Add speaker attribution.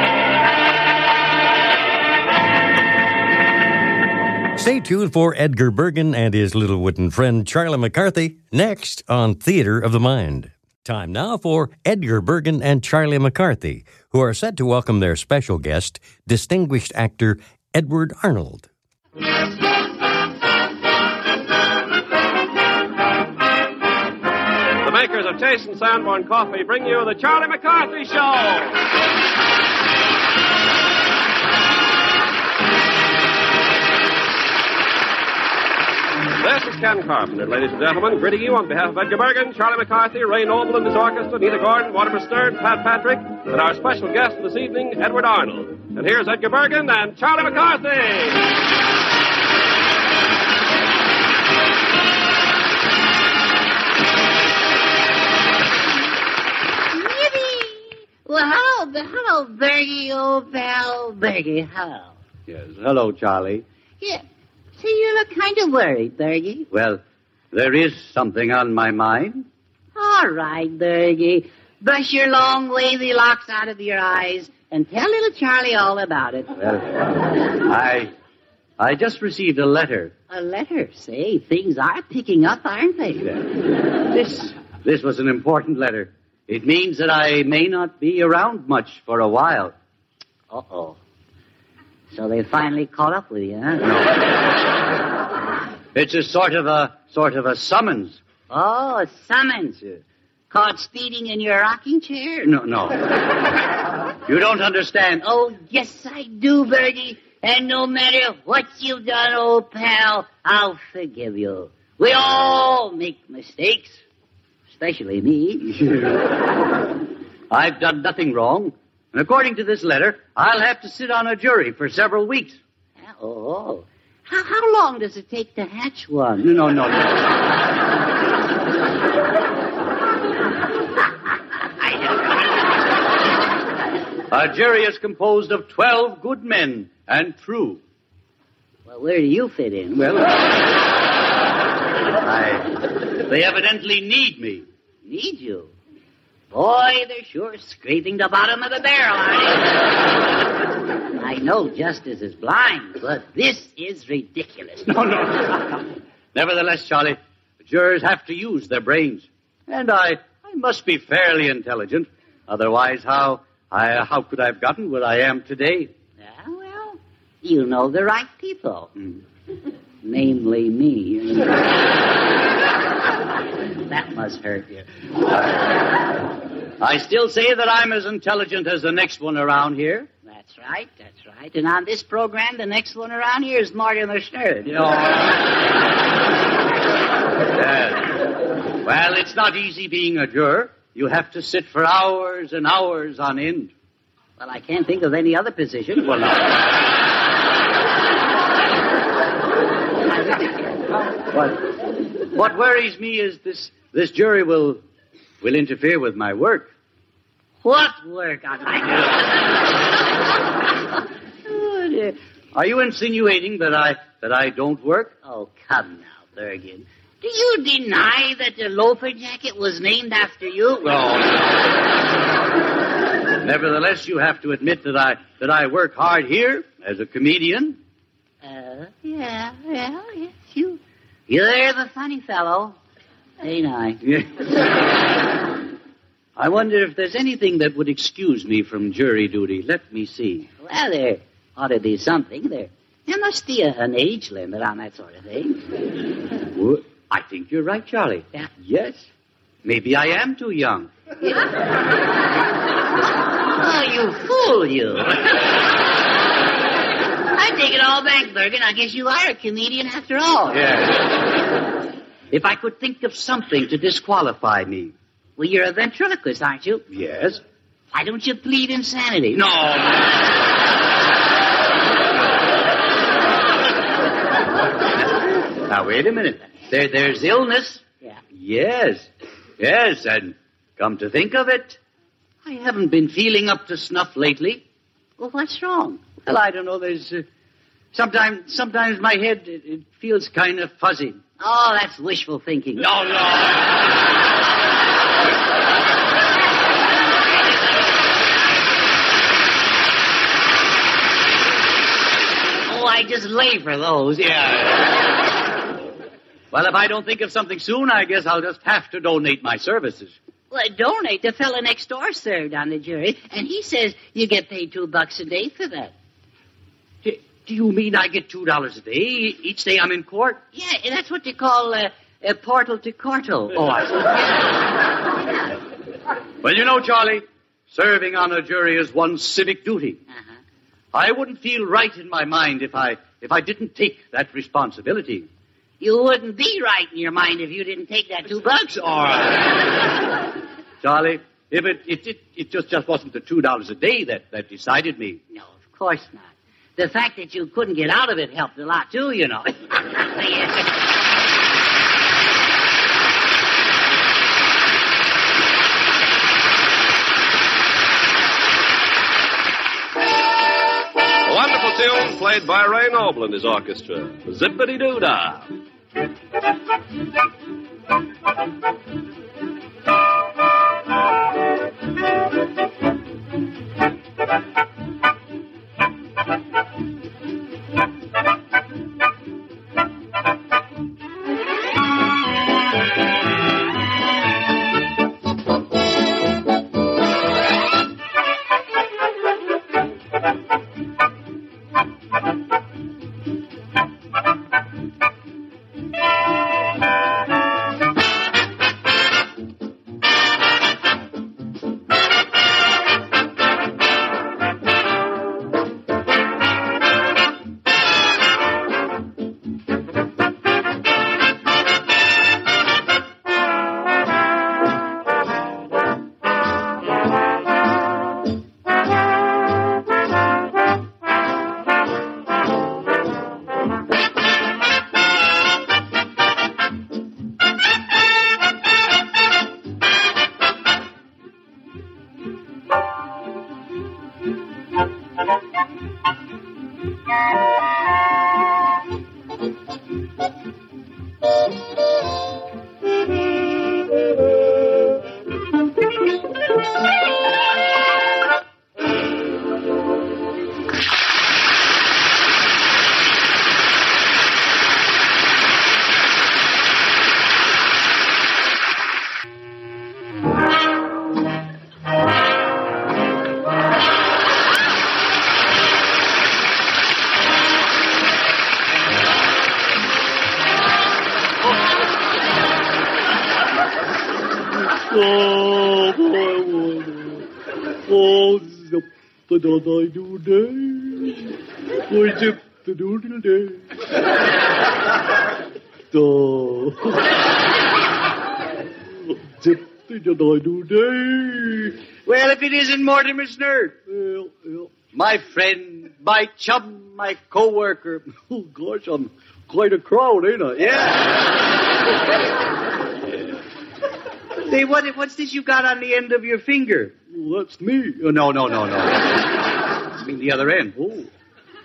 Speaker 1: Stay tuned for Edgar Bergen and his little wooden friend Charlie McCarthy next on Theater of the Mind. Time now for Edgar Bergen and Charlie McCarthy, who are set to welcome their special guest, distinguished actor Edward Arnold.
Speaker 2: The makers of and Sanborn Coffee bring you the Charlie McCarthy Show. This is Ken Carpenter, ladies and gentlemen, greeting you on behalf of Edgar Bergen, Charlie McCarthy, Ray Noble and his orchestra, Anita Gordon, Walter Stern, Pat Patrick, and our special guest this evening, Edward Arnold. And here's Edgar Bergen and Charlie McCarthy.
Speaker 3: Well, hello, hello, Bergie, oh, old pal, Bergie. Hello.
Speaker 4: Yes. Hello, Charlie.
Speaker 3: Yeah. See, you look kind of worried, Bergie.
Speaker 4: Well, there is something on my mind.
Speaker 3: All right, Bergie. Brush your long, wavy locks out of your eyes and tell little Charlie all about it.
Speaker 4: Well, I, I just received a letter.
Speaker 3: A letter. Say, things are picking up, aren't they?
Speaker 4: This, this was an important letter. It means that I may not be around much for a while.
Speaker 3: Uh-oh. So they finally caught up with you, huh? No.
Speaker 4: it's a sort of a sort of a summons.
Speaker 3: Oh, a summons. Yeah. Caught speeding in your rocking chair?
Speaker 4: No, no. you don't understand.
Speaker 3: Oh, yes, I do, Bergie. And no matter what you've done, old pal, I'll forgive you. We all make mistakes, especially me.
Speaker 4: I've done nothing wrong. And according to this letter, I'll have to sit on a jury for several weeks.
Speaker 3: Oh, how, how long does it take to hatch one?
Speaker 4: No, no, no. A jury is composed of 12 good men and true.
Speaker 3: Well, where do you fit in?
Speaker 4: Well, I, they evidently need me.
Speaker 3: Need you? Boy, they're sure scraping the bottom of the barrel, aren't they? I know justice is blind, but this is ridiculous.
Speaker 4: No, no. Nevertheless, Charlie, the jurors have to use their brains. And I, I must be fairly intelligent. Otherwise, how, I, how could I have gotten where I am today?
Speaker 3: Ah, well, you know the right people. Namely me. that must hurt you.
Speaker 4: I still say that I'm as intelligent as the next one around here.
Speaker 3: That's right, that's right. And on this program, the next one around here is Mortimer Snerd.
Speaker 4: You know. Yes. Well, it's not easy being a juror. You have to sit for hours and hours on end.
Speaker 3: Well, I can't think of any other position.
Speaker 4: Well, what, what worries me is this, this jury will, will interfere with my work.
Speaker 3: What work? I'd oh, dear.
Speaker 4: Are you insinuating that I, that I don't work?
Speaker 3: Oh, come now, Bergen. Do you deny that the loafer jacket was named after you?
Speaker 4: No. Nevertheless, you have to admit that I, that I work hard here as a comedian.
Speaker 3: Uh, yeah, well, yes, you. You're the funny fellow, ain't I?
Speaker 4: I wonder if there's anything that would excuse me from jury duty. Let me see.
Speaker 3: Well, there ought to be something. There, there must be a, an age limit on that sort of thing.
Speaker 4: Well, I think you're right, Charlie.
Speaker 3: Yeah.
Speaker 4: Yes. Maybe I am too young.
Speaker 3: Oh, you fool, you. Take it all Well, Bankbergen, I guess you are a comedian after all.
Speaker 4: Yes. if I could think of something to disqualify me.
Speaker 3: Well, you're a ventriloquist, aren't you?
Speaker 4: Yes.
Speaker 3: Why don't you plead insanity?
Speaker 4: No. now, wait a minute. There, there's illness.
Speaker 3: Yeah.
Speaker 4: Yes. Yes, and come to think of it, I haven't been feeling up to snuff lately.
Speaker 3: Well, what's wrong?
Speaker 4: Well, I don't know. There's uh, sometimes, sometimes my head it, it feels kind of fuzzy.
Speaker 3: Oh, that's wishful thinking.
Speaker 4: No, no.
Speaker 3: Oh, I just lay for those.
Speaker 4: Yeah. well, if I don't think of something soon, I guess I'll just have to donate my services.
Speaker 3: Well, donate. The fellow next door served on the jury, and he says you get paid two bucks a day for that.
Speaker 4: Do, you mean I get two dollars a day each day I'm in court?
Speaker 3: Yeah, that's what they call uh, a portal to corto.
Speaker 4: Oh, I see. well, you know, Charlie, serving on a jury is one's civic duty.
Speaker 3: Uh-huh.
Speaker 4: I wouldn't feel right in my mind if I if I didn't take that responsibility.
Speaker 3: You wouldn't be right in your mind if you didn't take that two bucks.
Speaker 4: All right. Charlie, if it it, it, it just, just wasn't the two dollars a day that, that decided me.
Speaker 3: No, of course not. The fact that you couldn't get out of it helped a lot, too, you know.
Speaker 2: A wonderful tune played by Ray Noble and his orchestra. Zippity doo dah.
Speaker 5: The da do day. Oh, zip the doodle day. Do. Zip the da do day.
Speaker 4: Well, if it isn't Mortimer Snerd.
Speaker 5: Well, well.
Speaker 4: My friend, my chum, my co-worker.
Speaker 5: Oh, gosh, I'm quite a crowd, ain't I?
Speaker 4: Yeah. Say, what, what's this you got on the end of your finger?
Speaker 5: Well, that's me.
Speaker 4: Oh, no, no, no, no. I mean the other end. Oh.